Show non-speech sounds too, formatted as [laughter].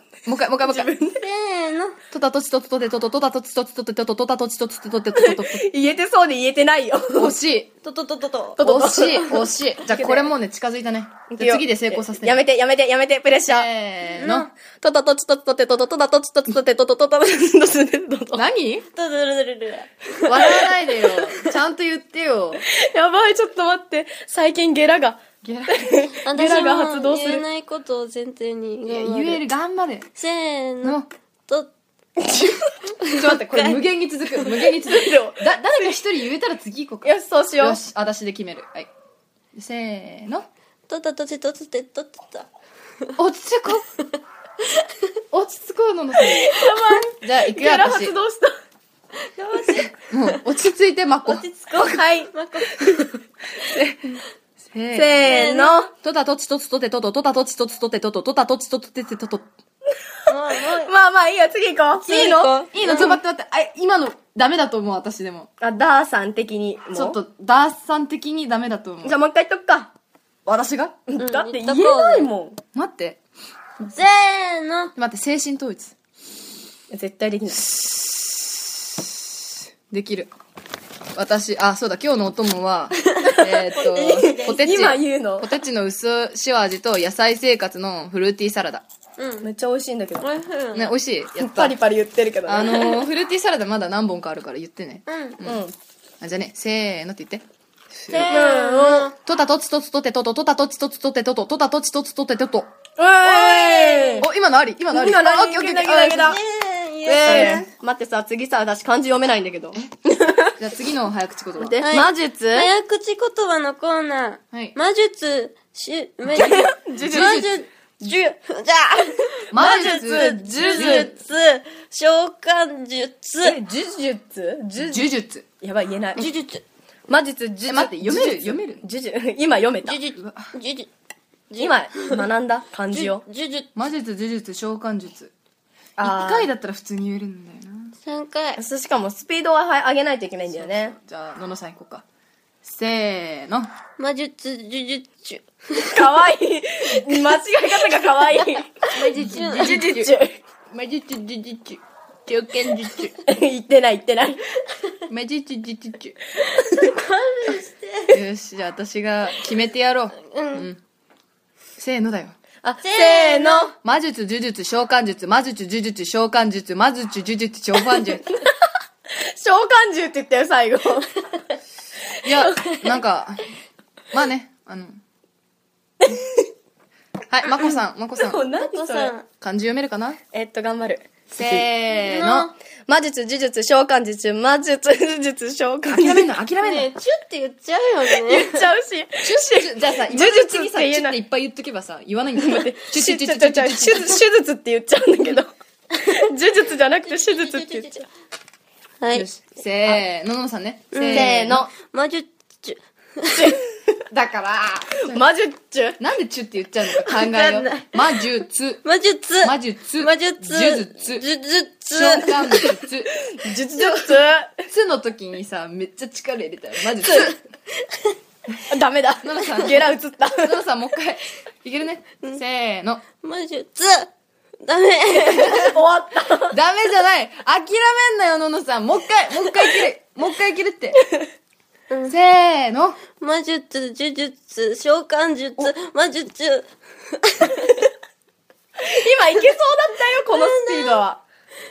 もう一回、もう一回、もう一回。せーの。とたとちとつとてとととたとちとつとてとととたとちとつとてとととと。言えてそうで言えてないよ。惜しい。ととととと。ととと惜しい、惜しい。じゃあこれもうね、近づいたね。じゃあ次で成功させて。やめて、やめて、やめて、プレッシャー。せーの。とたとちとつとてとととたとちとつとてとととたとちとつとてとと。何とるるるるる。笑わないでよ。ちゃんと言ってよ。やばい、ちょっと待って。最近ゲラが。ゲラゲ私ラが発動もす言るえないことを前提に頑張言る。える、頑張れ。せーの。の。と、ちょっと待って、これ無限に続く。無限に続く。だ、誰か一人言えたら次行こうよし、そうしか。よよう。し、私で決める。はい。せーの。とたとちとつてととと。落ち着こう。落ち着こうののさん。じゃあ、行くよ、ゲラ私発。動した。よし。もう、落ち着いて、まこ。落ち着こう。はい。まこ。せーせーの。とたとちとつとてとと、とたとちとつとてとと、とたとちとつとてとと。もう、もう。まあまあいいよ、次行こう。次いい行こうのいいのちょ、待って待って。あ、今の、ダメだと思う、私でも。あ、ダーさん的にも。ちょっと、ダースさん的にダメだと思うじゃ。あもう一回言っとくか。私がだって言えないも待って。せーの。待って、精神統一。ん。絶対できない。できる。私、あ、そうだ、今日のお供は、えーっと、ポテチ。今言うのポテチの薄塩味と野菜生活のフルーティーサラダ。うん。めっちゃ美味しいんだけど。おいしいね、よ。美味しい。やったパ。リパリ言ってるけどね。あのー、フルーティーサラダまだ何本かあるから言ってね。うん。うん。あ、じゃあね、せーのって言って。せーの。とたとちとつとてとと、とたとちとつとてとと、とたとちとつとてとと。うえお、今のあり今のあり今のありあオッケーオッケーオッケー投げ投げ投あげイエーイ。ーえー待ってさ、次さ、私漢字読めないんだけど。じゃあ次の早口言葉。で、はい魔術早口言葉のコーナー。はい魔術、し、魔術、魔術、呪術じゃあ、魔術呪術、召喚術、え、呪術呪呪術。やばい、言えない。呪術、魔術、呪術。え待って読める読める呪術。 [laughs] 今読めた呪。術、呪術、今、学んだ漢字呪を。術、魔術呪術召喚術あー1回だったら普通に言えるんだよな3回。そうしかもスピードははい上げないといけないんだよね。じゃあののさん行こうかせーの魔術、呪術、かわいい。間違え方がかわいい。魔術呪術。 [laughs] 魔術呪術狂犬術言ってない言ってない。魔術呪術勘してよしじゃあ私が決めてやろううん。せーのだよあ、せせーーの。魔術呪術召喚術魔術呪術召喚術魔術呪術召喚 [laughs] 術召喚獣って言ったよ、 [laughs] 最後。いやなんかまあねあのはいまこさんまこ [laughs] さん何お父それさ。ん。漢字読めるかなえっと、頑張る。せーの魔術、呪術、召喚術、魔術、呪術、召喚諦術。めんな諦めんな、ねえ、チュって言っちゃうよね。言っちゃうし。じゃあさ今の呪う術ちっにてさ言えちょなっといい。っぱい言っとけばさ言わないんだよって手ちょちょ術ちょちょちょちょ手術って言っちゃうんだけど。呪術じゃなくて手術って言っちゃう。はよい。しせーのののさんねせーの。魔術、だから魔術中。なんで「ちゅ」って言っちゃうのか考わえかよんうない魔術魔術、魔術魔術、呪呪術術、召喚術術術。 「つ」の時にさめっちゃ力入れたよ魔術ダメだ。ののさんゲラ映った。ののさんもう一回いけるねせーの魔術、ダメ。終わった。ダメじゃない諦めんなよののさんもう一回もう一回いけるもう一回いけるってせーの魔術、呪術、召喚術、魔術、今いけそうだったよ、このスピードは。